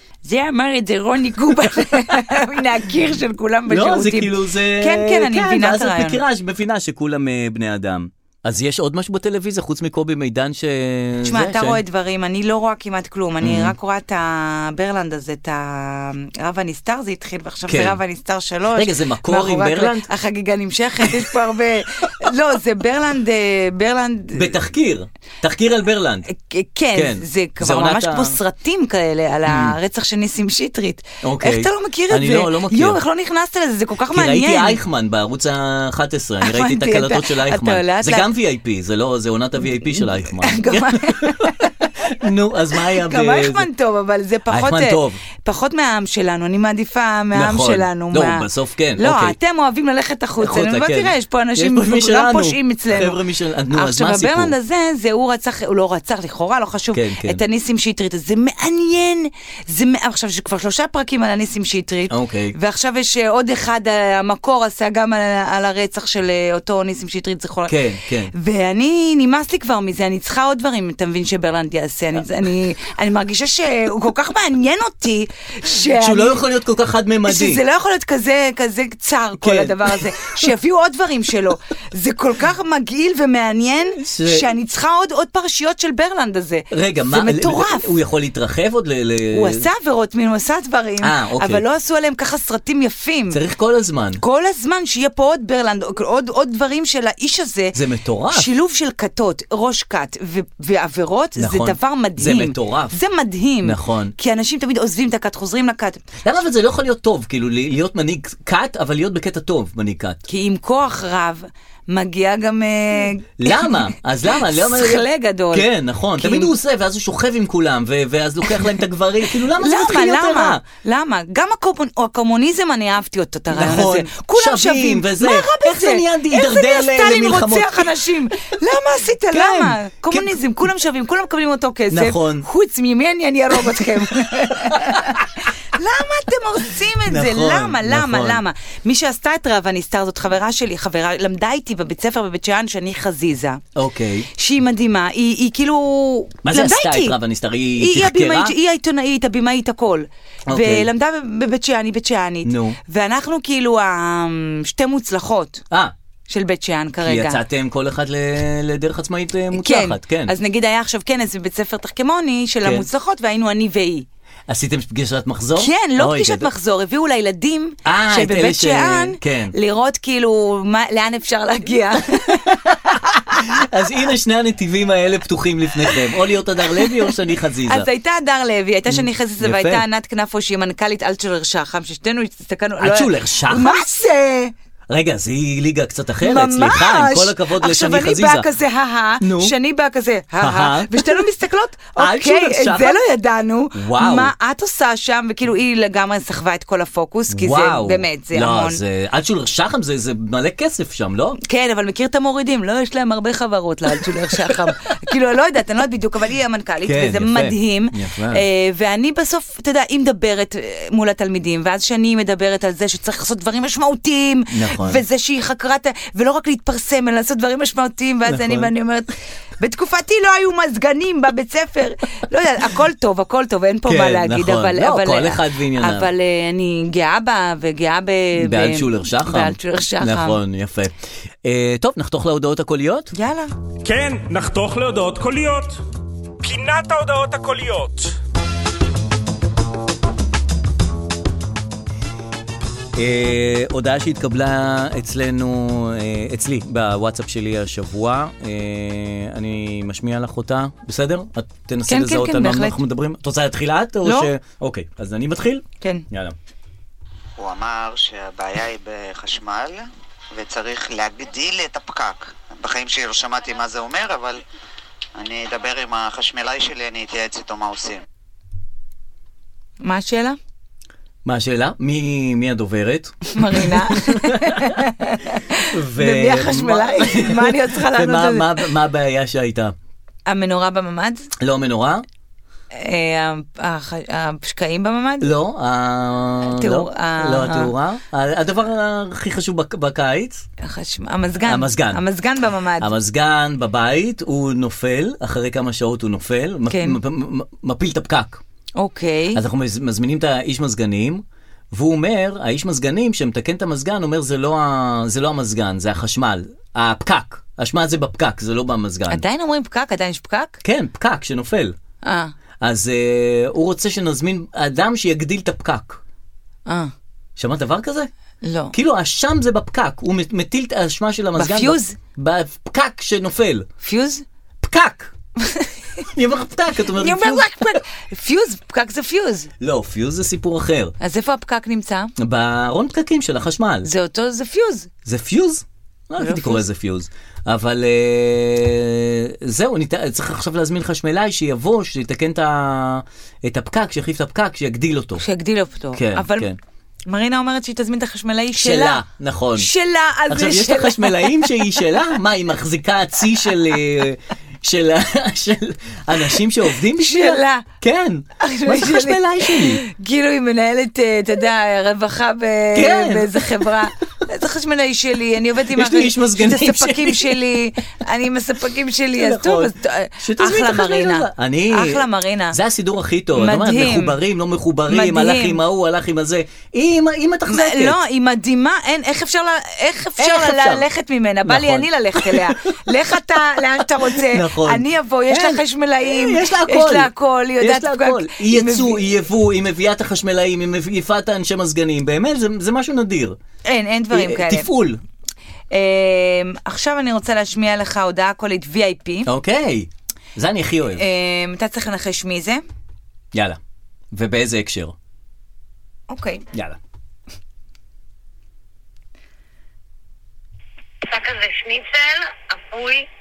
זה אמר את זה רוני קובה, מן הקיר של כולם בשירותים. לא, זה כאילו זה... כן, כן, אני מבינה את ואז את הרעיון. מכירה, מבינה שכולם אה, בני אדם. אז יש עוד משהו בטלוויזיה חוץ מקובי מידן ש... תשמע, זה, כן. Mm-hmm. אתה ש- רואה דברים, אני לא רואה כמעט כלום, אני רק רואה את הברלנד הזה, את הרב הנסתר, זה התחיל, ועכשיו כן. זה רב הנסתר שלוש. רגע, זה מקור עם מאחורי הקלעים. ברלנד? החגיגה נמשכת, יש פה הרבה... לא, זה ברלנד, אה, ברלנד... בתחקיר, תחקיר על ברלנד. אה, כן, כן, זה זה כבר עונת ממש ה- Mm. כמו סרטים כאלה על הרצח של ניסים שטרית. אוקיי. איך אתה לא מכיר את זה? אני לא- לא מכיר. יואו, איך לא נכנסת לזה? זה כל כך כי מעניין. ראיתי אייכמן בערוץ ה-11, אני ראיתי את הבנתי, הקלטות אתה- לא- אה, של אתה אייכמן. לאט זה לאט- גם VIP, זה לא, זה עונת ה-VIP של אייכמן. גם- נו, אז מה היה ב... אה, גם אייכמן טוב, אבל זה פחות... אייכמן אה, טוב. פחות מהעם שלנו, אני מעדיפה מהעם נכון. שלנו. לא, מה- בסוף כן, אוקיי. לא, אתם אוהבים ללכת החוצה. החוצה, אני אומרת, כן. תראה, יש פה אנשים יש פה מי גם שלנו, פושעים אצלנו. חבר'ה מי של- נו, אז מה עכשיו, הסיפור? הברלנד הזה, זה הוא רצח, הוא לא רצח, לכאורה, לא חשוב, כן, כן. את הניסים שטרית. אז זה מעניין. זה מע- עכשיו, יש כבר שלושה פרקים על הניסים שטרית. אוקיי. ועכשיו יש אה, עוד אחד, אה, המקור עשה גם על- על הרצח של אה, אותו ניסים שטרית, זכרו כן, כן. ואני, נמאס לי כבר מזה, אני צריכה עוד דברים, אתה מבין, שברלנד יעשה. אני, אני, אני מרגישה שהוא כל כך מעניין אותי, שאני, שהוא לא יכול להיות כל כך חד-ממדי. אה, שזה לא יכול להיות כזה, כזה צר, כן. כל כן. הדבר הזה. שיביאו עוד דברים שלו. זה כל כך מגעיל ומעניין, ש- ש... שאני צריכה עוד, עוד פרשיות של ברלנד הזה. רגע, זה מה... מטורף. הוא יכול להתרחב עוד ל... ל- הוא עשה עבירות מין, הוא עשה דברים, אה, אוקיי. אבל לא עשו עליהם ככה סרטים יפים. צריך כל הזמן. כל הזמן שיהיה פה עוד ברלנד, עוד, עוד דברים של האיש הזה. זה מטורף. שילוב של כתות, ראש כת ו- ועבירות, נכון. זה דבר דבר מדהים. מטורף. זה מדהים. נכון. כי אנשים תמיד עוזבים את הכת, חוזרים לכת. למה אבל זה לא יכול להיות טוב, כאילו ל- להיות מנהיג כת, אבל להיות בקטע טוב מנהיג כת. כי עם כוח רב, מגיע גם... אה, למה? אז למה? למה- שכלה גדול. כאילו- כן, נכון. כי תמיד עם- הוא עושה, ואז הוא שוכב עם כולם, ו- ואז לוקח להם את הגברים, כאילו למה זה מתחיל למה? להיות למה? רע? למה? גם הקומונ- או הקומוניזם, אני אהבתי אותו, את הרעיון נכון, הזה. שווים כולם שווים. וזה. מה רע בזה? איך זה נהיה איך הידרדר זה נהיה סטלין למלחמות? כן. רוצח אנשים? למה עשית? למה? קומוניזם, כולם שווים, כולם מקבלים אותו כסף. נכון. חוץ ממני, אני ארוג אתכם. למה אתם עושים את זה? נכון, למה? למה? נכון. למה? מי שעשתה את רב הנסתר זאת חברה שלי, חברה, למדה איתי בבית ספר בבית שאן שאני חזיזה. אוקיי. שהיא מדהימה, היא, היא כאילו... מה זה למדה עשתה את איתי. רב הנסתר? היא היא תחקרה? הבמאית, היא העיתונאית, הבמאית, הכל. אוקיי. ולמדה בב- בבית שאן, היא בית שאנית. נו. ואנחנו כאילו השתי מוצלחות אה, של בית שאן כי כרגע. יצאתם כל אחד ל- לדרך עצמאית אה, מוצלחת, כן. אז נגיד היה עכשיו כנס בבית ספר תחכמוני של כן. המוצלחות, והיינו אני והיא. עשיתם פגישת מחזור? כן, לא אוי, פגישת גדול. מחזור, הביאו לילדים אה, את אלה שבבית ש- שאן, כן. לראות כאילו מה- לאן אפשר להגיע. אז הנה שני הנתיבים האלה פתוחים לפניכם, או להיות הדר לוי או שני חזיזה. אז הייתה הדר לוי, הייתה שני חזיזה יפה. והייתה ענת כנפו שהיא מנכ"לית אלטשולר שחם, ששתינו הסתכלנו... לא- אלטשולר שחם? מה זה? רגע, זה ליגה קצת אחרת, ממש. סליחה, עם כל הכבוד לשני עכשיו חזיזה. אני באה כזה הא-הא, נו. שני באה כזה הא-הא. הא-הא, ושתינו מסתכלות, אלטשולר אוקיי, שחם? את זה לא ידענו. וואו. מה את עושה שם, וכאילו היא לגמרי סחבה את כל הפוקוס, כי זה וואו. באמת, זה לא, המון. זה... אלטשולר שחם זה זה מלא כסף שם, לא? כן, אבל מכיר את המורידים, לא, יש להם הרבה חברות לאלטשולר שחם. כאילו, אני לא יודעת, אני לא יודעת בדיוק, אבל היא המנכ"לית, כן, וזה יפה, מדהים. יפה. אה, ואני בסוף, אתה יודע, היא מדברת אה, מול התלמידים, ואז שאני מדברת על זה שצריך לעשות דברים משמעותיים, נכון. וזה שהיא חקרה, את ה- ולא רק להתפרסם, אלא לעשות דברים משמעותיים, ואז נכון. אני ואני אומרת... בתקופתי לא היו מזגנים בבית ספר, לא יודעת, הכל טוב, הכל טוב, אין פה כן, מה להגיד, נכון. אבל... לא, אבל- כל אחד וענייניו. אבל אה, אני גאה בה, וגאה ב... ב- באלטשולר שחם. באלטשולר שחם. נכון, יפה. אה, טוב, נחתוך להודעות הקוליות? יאללה. כן, נחתוך להודעות קוליות. פינת ההודעות הקוליות. אה, הודעה שהתקבלה אצלנו, אה, אצלי, בוואטסאפ שלי השבוע. אה, אני משמיע לך אותה, בסדר? את תנסי כן, כן, לזהות כן, על מה בהחלט. אנחנו מדברים. את רוצה להתחיל את? או לא. ש- אוקיי, אז אני מתחיל? כן. יאללה. הוא אמר שהבעיה היא בחשמל וצריך להגדיל את הפקק. בחיים שלי לא שמעתי מה זה אומר, אבל אני אדבר עם החשמלאי שלי, אני אתייעץ איתו מה עושים. מה השאלה? מה השאלה? מי, מי הדוברת? מרינה. ו... ומי החשמלאי? מה אני עוד צריכה לענות ומה- על זה? מה, מה הבעיה שהייתה? המנורה בממ"ד? לא המנורה? אה, הח- השקעים בממ"ד? לא, ה... התאור- לא, ה- לא התאורה. ה- הדבר הכי חשוב בק- בקיץ, החש- המזגן. המזגן. המזגן בממ"ד. המזגן בבית, הוא נופל, אחרי כמה שעות הוא נופל, מפ- כן. מפ- מפ- מפיל את הפקק. אוקיי. אז אנחנו מז- מזמינים את האיש מזגנים, והוא אומר, האיש מזגנים שמתקן את המזגן, אומר זה לא, ה... זה לא המזגן, זה החשמל, הפקק. אשמה זה בפקק, זה לא במזגן. עדיין אומרים פקק? עדיין יש פקק? כן, פקק שנופל. אה, אז אה, הוא רוצה שנזמין אדם שיגדיל את הפקק. אה, שמעת דבר כזה? לא. כאילו האשם זה בפקק, הוא מת- מטיל את האשמה של המזגן. בפיוז? בפקק שנופל. פיוז? פקק! אני אומר לך פקק, את אומרת אני לי אומר לא, פיוז. רק פקק. פיוז, פקק זה פיוז. לא, פיוז זה סיפור אחר. אז איפה הפקק נמצא? בארון פקקים של החשמל. זה אותו, זה פיוז. זה פיוז? לא הייתי פיוז. קורא לזה פיוז. אבל אה, זהו, נת... צריך עכשיו להזמין חשמלאי שיבוא, שיתקן את, ה... את הפקק, שיחליף את הפקק, שיגדיל אותו. שיגדיל אותו. כן, אבל כן. מרינה אומרת שהיא תזמין את החשמלאי שלה, שלה. נכון. שלה, אז עכשיו, זה יש שלה. לך חשמלאים שהיא שלה? מה, היא מחזיקה צי של... אה, של, של אנשים שעובדים בשבילה? שלה. כן. מה זה שלי. חשמלאי שלי? כאילו היא מנהלת, אה, אתה יודע, רווחה ב- כן. באיזה חברה. זה חשמלאי שלי, אני עובדת עם יש לי הח- איש מזגנים את הספקים שלי. שלי, אני עם הספקים שלי, אז נכון. טוב, אז ת- שתזמין את אחלה החשמלאי מרינה. שלה. אני... אחלה מרינה. זה הסידור הכי טוב. מדהים. את אומרת, מדהים. מחוברים, לא מחוברים, מדהים. הלך עם ההוא, הלך עם הזה. היא עם- היא מתחזקת. זה- לא, היא מדהימה, אין, איך אפשר, לה- איך אפשר איך לה- אפשר? ללכת ממנה? בא לי נכון. אני ללכת אליה. לך אתה, לאן שאתה רוצה. נכון. אני אבוא, יש אין. לה חשמלאים. יש לה הכל. יש לה הכל, היא יודעת... יש לה כל כך- הכל. היא יצוא, מביא- היא יבוא, היא מביאה את החשמלאים, היא מביאה את האנשי מזגנים. באמת, זה- זה משהו נדיר. אין, אין דברים אה, כאלה. אמ, תפעול. אה, עכשיו אני רוצה להשמיע לך הודעה קולית VIP. אוקיי. זה אני הכי אוהב. אה, אתה צריך לנחש מי זה? יאללה. ובאיזה הקשר? אוקיי. יאללה. שק הזה שניצל, אפוי,